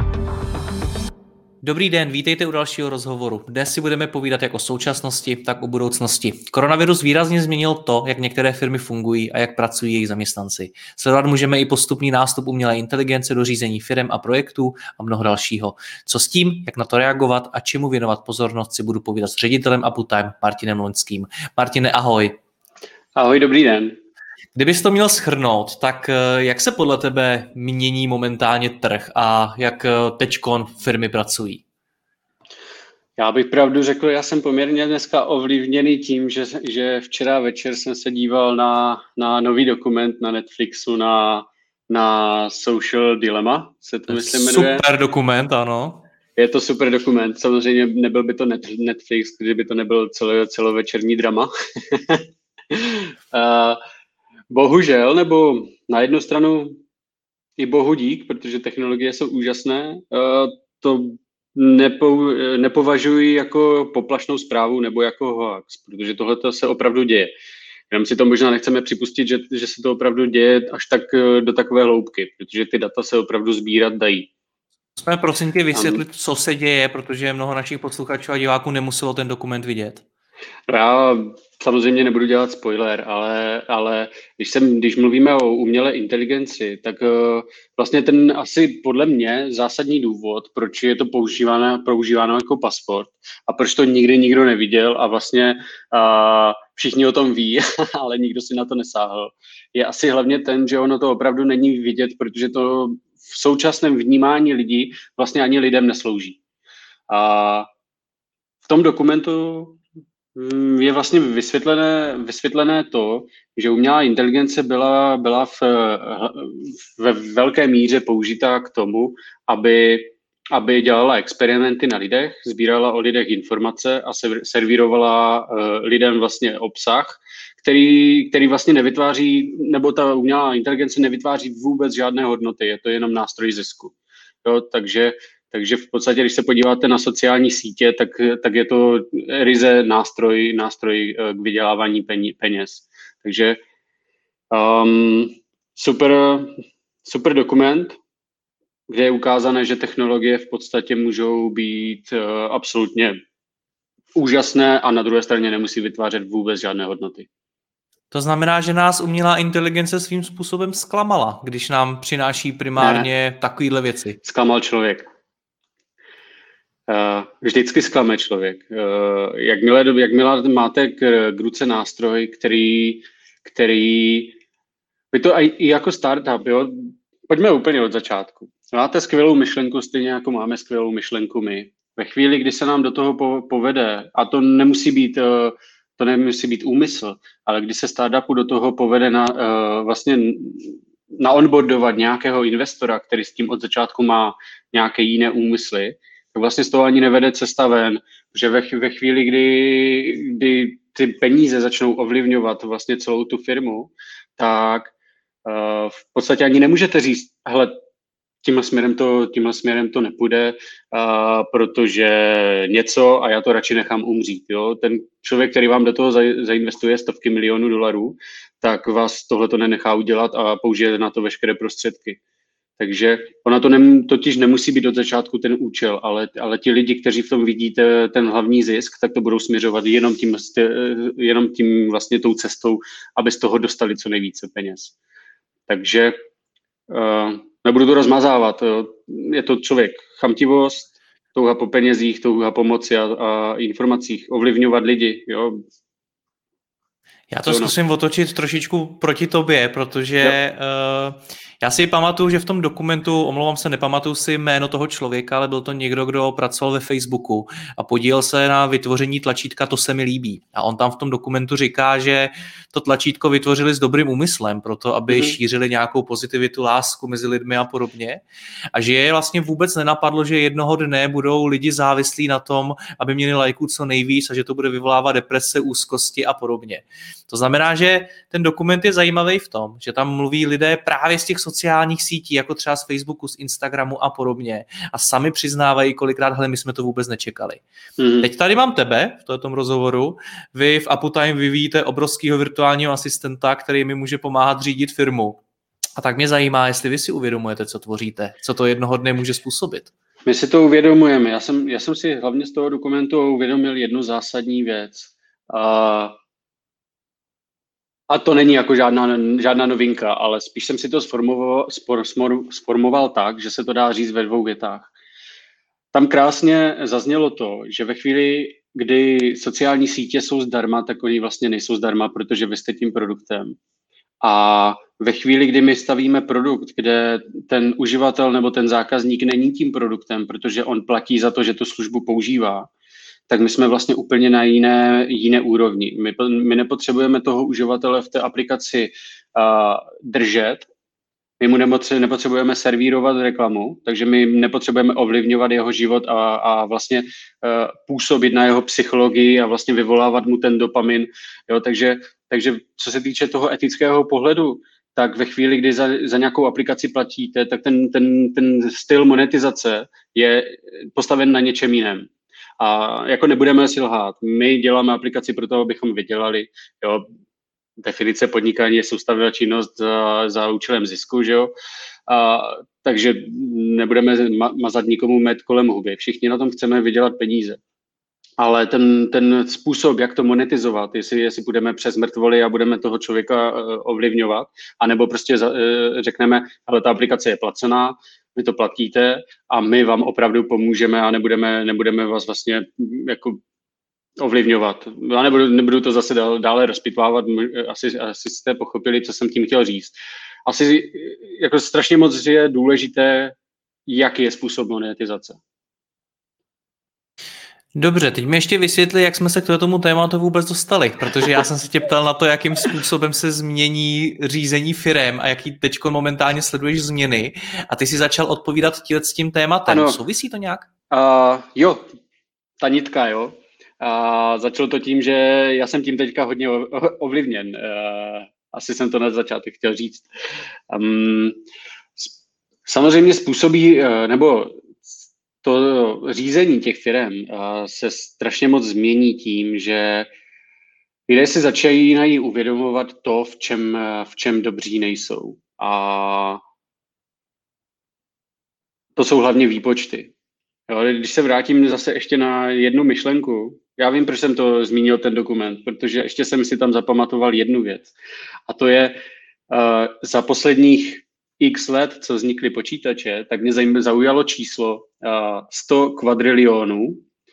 Dobrý den, vítejte u dalšího rozhovoru. Dnes si budeme povídat jak o současnosti, tak o budoucnosti. Koronavirus výrazně změnil to, jak některé firmy fungují a jak pracují jejich zaměstnanci. Sledovat můžeme i postupný nástup umělé inteligence do řízení firm a projektů a mnoho dalšího. Co s tím, jak na to reagovat a čemu věnovat pozornost, si budu povídat s ředitelem Uptime Martinem Loňským. Martine, ahoj. Ahoj, dobrý den. Kdybys to měl schrnout, tak eh, jak se podle tebe mění momentálně trh a jak eh, teďkon firmy pracují? Já bych pravdu řekl, já jsem poměrně dneska ovlivněný tím, že, že včera večer jsem se díval na, na nový dokument na Netflixu, na, na Social Dilemma, se to myslím jmenuje. Super dokument, ano. Je to super dokument, samozřejmě nebyl by to Netflix, kdyby to nebyl celo, celovečerní drama. uh, bohužel, nebo na jednu stranu i bohu dík, protože technologie jsou úžasné, uh, to nepo, nepovažuji jako poplašnou zprávu nebo jako hoax, protože tohle se opravdu děje. Jenom si to možná nechceme připustit, že, že se to opravdu děje až tak eh, do takové hloubky, protože ty data se opravdu sbírat dají. Jsme prosím tě vysvětlit, co se děje, protože mnoho našich posluchačů a diváků nemuselo ten dokument vidět. Já samozřejmě nebudu dělat spoiler, ale, ale když, jsem, když mluvíme o umělé inteligenci, tak uh, vlastně ten asi podle mě zásadní důvod, proč je to používáno, používáno jako pasport a proč to nikdy nikdo neviděl a vlastně uh, všichni o tom ví, ale nikdo si na to nesáhl, je asi hlavně ten, že ono to opravdu není vidět, protože to v současném vnímání lidí vlastně ani lidem neslouží. A v tom dokumentu je vlastně vysvětlené, vysvětlené to, že umělá inteligence byla, byla v, ve velké míře použitá k tomu, aby, aby dělala experimenty na lidech, sbírala o lidech informace a servírovala uh, lidem vlastně obsah, který, který vlastně nevytváří, nebo ta umělá inteligence nevytváří vůbec žádné hodnoty, je to jenom nástroj zisku. Jo, takže takže v podstatě, když se podíváte na sociální sítě, tak, tak je to ryze nástroj, nástroj eh, k vydělávání peněz. Takže um, super, super dokument, kde je ukázané, že technologie v podstatě můžou být uh, absolutně úžasné a na druhé straně nemusí vytvářet vůbec žádné hodnoty. To znamená, že nás umělá inteligence svým způsobem zklamala, když nám přináší primárně ne. takovéhle věci. Zklamal člověk. Eh, vždycky zklame člověk. Eh, jakmile, jakmile máte k, k ruce nástroj, který, který vy to i jako startup, jo, pojďme úplně od začátku. Máte skvělou myšlenku, stejně jako máme skvělou myšlenku my. Ve chvíli, kdy se nám do toho po, povede, a to nemusí být, eh, to nemusí být úmysl, ale když se startupu do toho povede na, vlastně na onboardovat nějakého investora, který s tím od začátku má nějaké jiné úmysly, tak vlastně z toho ani nevede cesta ven, že ve, ve chvíli, kdy, kdy ty peníze začnou ovlivňovat vlastně celou tu firmu, tak uh, v podstatě ani nemůžete říct, hele, tímhle směrem to, tímhle směrem to nepůjde, uh, protože něco a já to radši nechám umřít. Jo? Ten člověk, který vám do toho zainvestuje stovky milionů dolarů, tak vás tohle to nenechá udělat a použije na to veškeré prostředky. Takže ona to nem, totiž nemusí být od začátku ten účel, ale, ale ti lidi, kteří v tom vidíte ten hlavní zisk, tak to budou směřovat jenom tím, jenom tím vlastně tou cestou, aby z toho dostali co nejvíce peněz. Takže uh, nebudu to rozmazávat. Jo. Je to člověk chamtivost, touha po penězích, touha po moci a, a informacích, ovlivňovat lidi. Jo. Já to zkusím otočit trošičku proti tobě, protože uh, Já si pamatuju, že v tom dokumentu, omlouvám se, nepamatuju si jméno toho člověka, ale byl to někdo, kdo pracoval ve Facebooku a podílel se na vytvoření tlačítka To se mi líbí. A on tam v tom dokumentu říká, že to tlačítko vytvořili s dobrým úmyslem, proto aby mm-hmm. šířili nějakou pozitivitu, lásku mezi lidmi a podobně. A že je vlastně vůbec nenapadlo, že jednoho dne budou lidi závislí na tom, aby měli lajků co nejvíc a že to bude vyvolávat deprese, úzkosti a podobně. To znamená, že ten dokument je zajímavý v tom, že tam mluví lidé právě z těch sociálních sítí, jako třeba z Facebooku, z Instagramu a podobně. A sami přiznávají kolikrát, hele, my jsme to vůbec nečekali. Mm. Teď tady mám tebe v tomto rozhovoru. Vy v Uptime vyvíjíte obrovského virtuálního asistenta, který mi může pomáhat řídit firmu. A tak mě zajímá, jestli vy si uvědomujete, co tvoříte, co to jednoho dne může způsobit. My si to uvědomujeme. Já jsem, já jsem si hlavně z toho dokumentu uvědomil jednu zásadní věc. Uh, a to není jako žádná, žádná novinka, ale spíš jsem si to sformoval, spor, sformoval tak, že se to dá říct ve dvou větách. Tam krásně zaznělo to, že ve chvíli, kdy sociální sítě jsou zdarma, tak oni vlastně nejsou zdarma, protože vy jste tím produktem. A ve chvíli, kdy my stavíme produkt, kde ten uživatel nebo ten zákazník není tím produktem, protože on platí za to, že tu službu používá, tak my jsme vlastně úplně na jiné, jiné úrovni. My, my nepotřebujeme toho uživatele v té aplikaci uh, držet, my mu nepotřebujeme servírovat reklamu, takže my nepotřebujeme ovlivňovat jeho život a, a vlastně uh, působit na jeho psychologii a vlastně vyvolávat mu ten dopamin. Jo, takže, takže co se týče toho etického pohledu, tak ve chvíli, kdy za, za nějakou aplikaci platíte, tak ten, ten, ten styl monetizace je postaven na něčem jiném. A jako nebudeme si lhát. My děláme aplikaci pro to, abychom vydělali. Jo. Definice podnikání je soustavila činnost za, za účelem zisku, že jo. A, takže nebudeme ma, mazat nikomu med kolem huby. Všichni na tom chceme vydělat peníze. Ale ten, ten způsob, jak to monetizovat, jestli, jestli budeme přes mrtvoly a budeme toho člověka uh, ovlivňovat, anebo prostě uh, řekneme, ale ta aplikace je placená, vy to platíte a my vám opravdu pomůžeme a nebudeme, nebudeme vás vlastně jako ovlivňovat. Já nebudu, nebudu to zase dál, dále rozpitvávat, asi, asi jste pochopili, co jsem tím chtěl říct. Asi jako strašně moc je důležité, jaký je způsob monetizace. Dobře, teď mi ještě vysvětli, jak jsme se k tomu tématu vůbec dostali, protože já jsem se tě ptal na to, jakým způsobem se změní řízení firem a jaký teď momentálně sleduješ změny a ty si začal odpovídat tílet s tím tématem. Ano. Souvisí to nějak? Uh, jo, ta nitka, jo. Uh, začalo to tím, že já jsem tím teďka hodně ovlivněn. Uh, asi jsem to na začátek chtěl říct. Um, samozřejmě způsobí, uh, nebo to řízení těch firm se strašně moc změní tím, že lidé si začínají uvědomovat to, v čem, v čem dobří nejsou. A to jsou hlavně výpočty. Jo, když se vrátím zase ještě na jednu myšlenku, já vím, proč jsem to zmínil, ten dokument, protože ještě jsem si tam zapamatoval jednu věc. A to je, uh, za posledních x let, co vznikly počítače, tak mě zaujalo číslo 100 kvadrilionů,